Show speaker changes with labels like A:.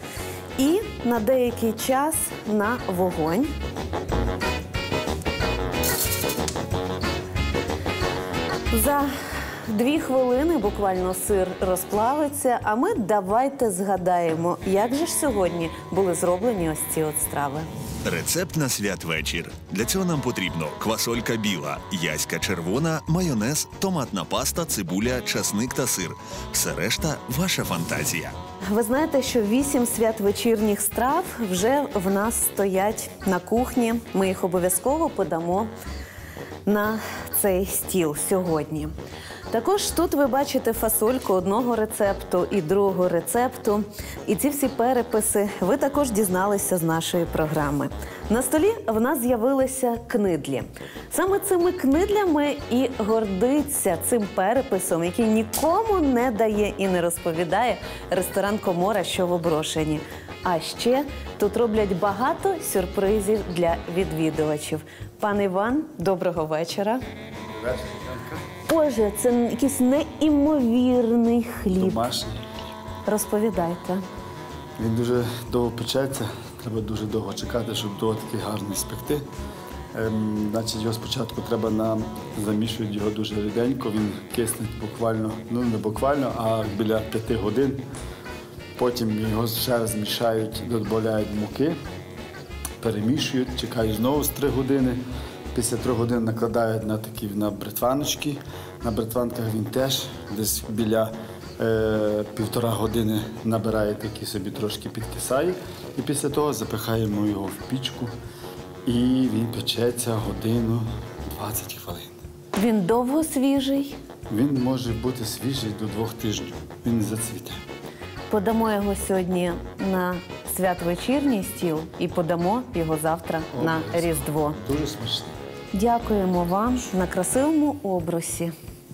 A: І на деякий час на вогонь. За дві хвилини буквально сир розплавиться, а ми давайте згадаємо, як же ж сьогодні були зроблені ось ці от страви.
B: Рецепт на святвечір. Для цього нам потрібно квасолька біла, яська червона, майонез, томатна паста, цибуля, часник та сир. Все решта ваша фантазія.
A: Ви знаєте, що вісім святвечірніх страв вже в нас стоять на кухні. Ми їх обов'язково подамо на цей стіл сьогодні. Також тут ви бачите фасольку одного рецепту і другого рецепту. І ці всі переписи ви також дізналися з нашої програми. На столі в нас з'явилися книдлі. Саме цими книдлями і гордиться цим переписом, який нікому не дає і не розповідає ресторан Комора, що в оброшенні. А ще тут роблять багато сюрпризів для відвідувачів. Пан Іван, доброго вечора. Боже, це якийсь неймовірний хліб.
C: Домашній.
A: Розповідайте.
C: Він дуже довго печеться, треба дуже довго чекати, щоб до такий гарний спекти. Ем, значить, його спочатку треба на замішують його дуже ріденько, він кисне буквально, ну не буквально, а біля п'яти годин. Потім його ще раз мішають, додають муки, перемішують, чекають знову з три години. Після трьох годин накладають на такі на бритваночки. На бритванках він теж десь біля е, півтора години набирає такі собі трошки підкисає. І після того запихаємо його в пічку і він печеться годину 20 хвилин.
A: Він довго свіжий.
C: Він може бути свіжий до двох тижнів. Він не зацвіте.
A: Подамо його сьогодні на святвечірній стіл і подамо його завтра на Різдво.
C: Дуже смачний.
A: Дякуємо вам на красивому обрусі.